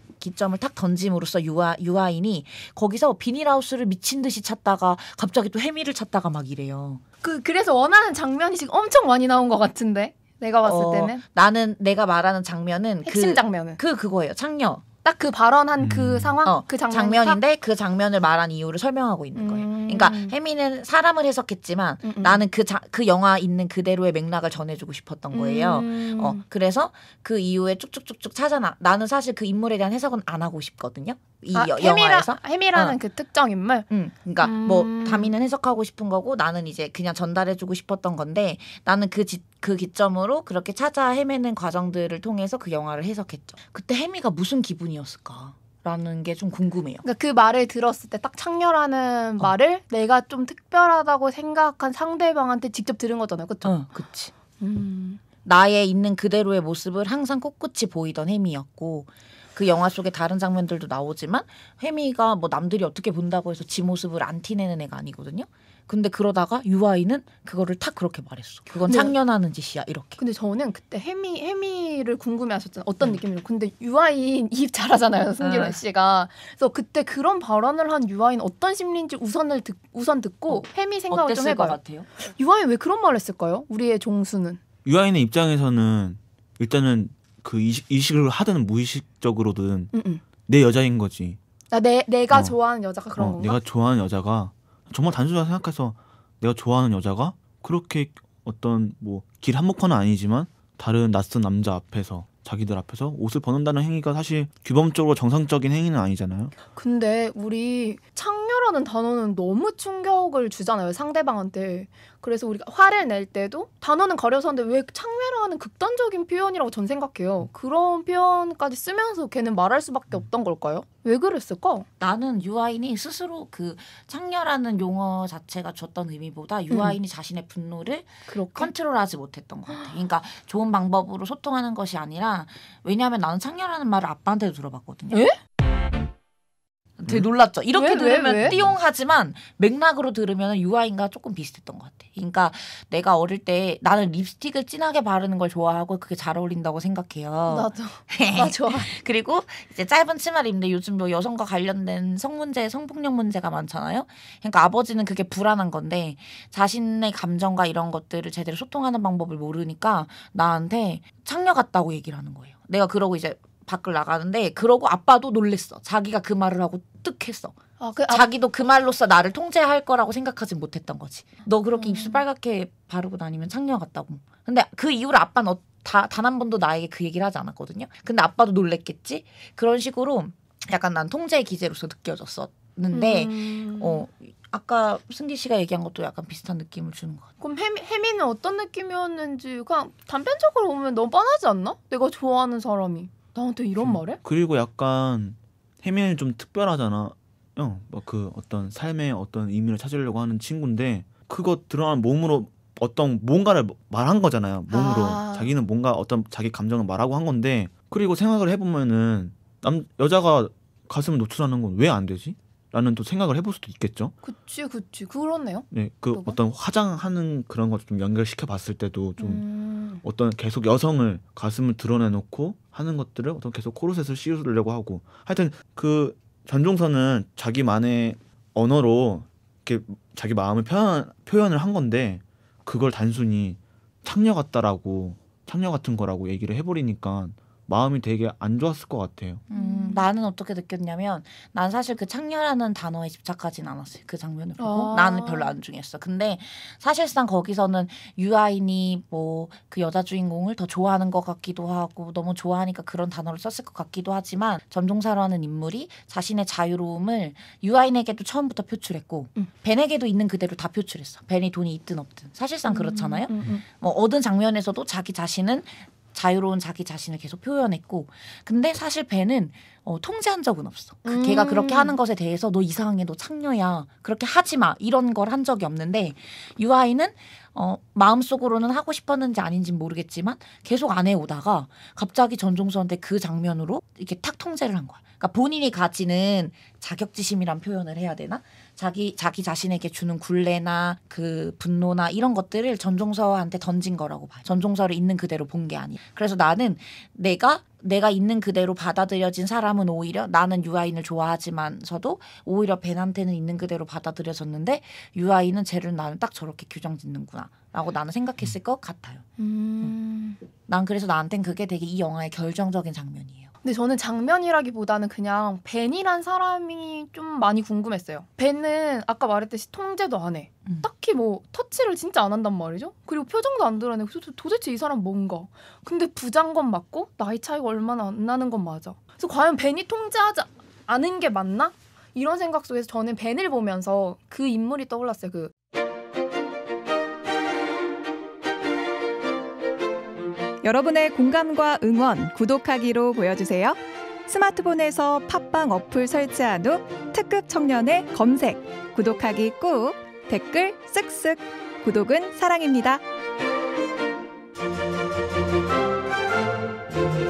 기점을 탁 던짐으로써 유아 유아인이 거기서 비닐하우스를 미친 듯이 찾다가 갑자기 또 해미를 찾다가 막 이래요. 그 그래서 원하는 장면이 지금 엄청 많이 나온 것 같은데 내가 봤을 어, 때는 나는 내가 말하는 장면은 핵심 그, 장면은 그 그거예요. 창녀 딱 그 발언한 그 음. 상황 어, 그 장면 장면 인데 그 장면을 말한 이유를 설명하고 있는 거예요. 음. 그러니까 혜미는 사람을 해석했지만 음, 음. 나는 그그 영화 있는 그대로의 맥락을 전해주고 싶었던 거예요. 음. 어 그래서 그 이후에 쭉쭉쭉쭉 찾아나 나는 사실 그 인물에 대한 해석은 안 하고 싶거든요. 이 아, 여, 해미라, 영화에서. 해미라는 어. 그 특정 인물 응, 그러니까 음. 뭐 다미는 해석하고 싶은 거고 나는 이제 그냥 전달해주고 싶었던 건데 나는 그, 지, 그 기점으로 그렇게 찾아 헤매는 과정들을 통해서 그 영화를 해석했죠. 그때 혜미가 무슨 기분이었을까 라는 게 좀 궁금해요. 그러니까 그 말을 들었을 때 딱 창녀라는 어. 말을 내가 좀 특별하다고 생각한 상대방한테 직접 들은 거잖아요, 그렇죠? 어, 그치. 음. 나의 있는 그대로의 모습을 항상 꼿꼿이 보이던 혜미였고 그 영화 속에 다른 장면들도 나오지만 혜미가 뭐 남들이 어떻게 본다고 해서 지 모습을 안 티내는 애가 아니거든요. 근데 그러다가 유아인은 그거를 탁 그렇게 말했어. 그건 네. 창년하는 짓이야 이렇게. 근데 저는 그때 해미 해미를 궁금해하셨잖아요. 어떤 네. 느낌이요? 근데 유아인 입 잘하잖아요, 승기론 네. 씨가. 그래서 그때 그런 발언을 한 유아인 어떤 심리인지 우선을 듣, 우선 듣고 어, 해미 생각을 좀 해봐요. 같아요? 유아인 왜 그런 말을 했을까요? 우리의 종수는. 유아인의 입장에서는 일단은 그 이식, 이식을 하든 무의식적으로든 응, 응. 내 여자인 거지. 나 내, 내가 어. 좋아하는 여자가 그런 어, 건가? 내가 좋아하는 여자가 정말 단순하게 생각해서 내가 좋아하는 여자가 그렇게 어떤 뭐 길 한복판은 아니지만 다른 낯선 남자 앞에서 자기들 앞에서 옷을 벗는다는 행위가 사실 규범적으로 정상적인 행위는 아니잖아요. 근데 우리 창녀라는 단어는 너무 충격을 주잖아요 상대방한테 그래서 우리가 화를 낼 때도 단어는 가려서 하는데 왜 창녀라는 극단적인 표현이라고 전 생각해요 그런 표현까지 쓰면서 걔는 말할 수밖에 없던 걸까요? 왜 그랬을까? 나는 유아인이 스스로 그 창녀라는 용어 자체가 줬던 의미보다 유아인이 자신의 분노를 그렇게? 컨트롤하지 못했던 것 같아. 그러니까 좋은 방법으로 소통하는 것이 아니라 왜냐하면 나는 창녀라는 말을 아빠한테도 들어봤거든요. 에? 되게 놀랐죠. 이렇게 왜, 왜, 들으면 왜? 띠용하지만 맥락으로 들으면 유아인과 조금 비슷했던 것 같아. 그러니까 내가 어릴 때 나는 립스틱을 진하게 바르는 걸 좋아하고 그게 잘 어울린다고 생각해요. 나도 나 좋아 그리고 이제 짧은 치마를 입는데 요즘 뭐 여성과 관련된 성 문제, 성폭력 문제가 많잖아요. 그러니까 아버지는 그게 불안한 건데 자신의 감정과 이런 것들을 제대로 소통하는 방법을 모르니까 나한테 창녀 같다고 얘기를 하는 거예요. 내가 그러고 이제 밖을 나가는데 그러고 아빠도 놀랬어. 자기가 그 말을 하고 뜻했어. 아, 그, 아, 자기도 그 말로써 나를 통제할 거라고 생각하지 못했던 거지. 너 그렇게 음. 입술 빨갛게 바르고 다니면 창녀 같다고. 근데 그 이후로 아빠는 어, 단한 번도 나에게 그 얘기를 하지 않았거든요. 근데 아빠도 놀랬겠지. 그런 식으로 약간 난 통제의 기제로서 느껴졌었는데 음. 어 아까 승기 씨가 얘기한 것도 약간 비슷한 느낌을 주는 것 같아. 그럼 혜미, 혜미는 어떤 느낌이었는지 그냥 단편적으로 보면 너무 뻔하지 않나? 내가 좋아하는 사람이 나한테 이런 말해? 그리고 약간 혜민이 좀 특별하잖아. 어, 뭐그 어떤 삶의 어떤 의미를 찾으려고 하는 친구인데 그거 드러난 몸으로 어떤 뭔가를 말한 거잖아요. 몸으로 아. 자기는 뭔가 어떤 자기 감정을 말하고 한 건데 그리고 생각을 해보면은 남 여자가 가슴을 노출하는 건 왜 안 되지? 라는 또 생각을 해볼 수도 있겠죠. 그치 그치 그렇네요. 네, 그? 어떤 화장하는 그런 것 좀 연결시켜 봤을 때도 좀 음. 어떤 계속 여성을 가슴을 드러내놓고 하는 것들을 어떤 계속 코르셋을 씌우려고 하고 하여튼 그 전종서는 자기만의 언어로 이렇게 자기 마음을 표현 표현을 한 건데 그걸 단순히 창녀 같다라고 창녀 같은 거라고 얘기를 해버리니까 마음이 되게 안 좋았을 것 같아요. 음, 나는 어떻게 느꼈냐면 난 사실 그 창녀라는 단어에 집착하진 않았어요. 그 장면을 보고 아. 나는 별로 안 중요했어. 근데 사실상 거기서는 유아인이 뭐 그 여자 주인공을 더 좋아하는 것 같기도 하고 너무 좋아하니까 그런 단어를 썼을 것 같기도 하지만 전종사로 하는 인물이 자신의 자유로움을 유아인에게도 처음부터 표출했고 음. 벤에게도 있는 그대로 다 표출했어. 벤이 돈이 있든 없든 사실상 그렇잖아요. 음, 음. 뭐 얻은 장면에서도 자기 자신은 자유로운 자기 자신을 계속 표현했고 근데 사실 벤은 어, 통제한 적은 없어. 그 음. 걔가 그렇게 하는 것에 대해서 너 이상해, 너 창녀야, 그렇게 하지 마 이런 걸 한 적이 없는데 유아이는 어, 마음속으로는 하고 싶었는지 아닌지는 모르겠지만 계속 안 해오다가 갑자기 전종서한테 그 장면으로 이렇게 탁 통제를 한 거야. 그러니까 본인이 가지는 자격지심이란 표현을 해야 되나? 자기 자기 자신에게 주는 굴레나 그 분노나 이런 것들을 전종서한테 던진 거라고 봐요. 전종서를 있는 그대로 본 게 아니야. 그래서 나는 내가 내가 있는 그대로 받아들여진 사람은 오히려 나는 유아인을 좋아하지만서도 오히려 벤한테는 있는 그대로 받아들여졌는데 유아인은 쟤를 나는 딱 저렇게 규정 짓는구나 라고 나는 생각했을 것 같아요. 음. 난 그래서 나한텐 그게 되게 이 영화의 결정적인 장면이에요. 근데 저는 장면이라기보다는 그냥 벤이란 사람이 좀 많이 궁금했어요. 벤은 아까 말했듯이 통제도 안 해. 음. 딱히 뭐 터치를 진짜 안 한단 말이죠. 그리고 표정도 안 드러내고 도- 도대체 이 사람 뭔가. 근데 부자인 건 맞고 나이 차이가 얼마나 안 나는 건 맞아. 그래서 과연 벤이 통제하지 않은 게 맞나? 이런 생각 속에서 저는 벤을 보면서 그 인물이 떠올랐어요. 그 여러분의 공감과 응원, 구독하기로 보여주세요. 스마트폰에서 팟빵 어플 설치한 후 특급 청년의 검색, 구독하기 꾹, 댓글 쓱쓱. 구독은 사랑입니다.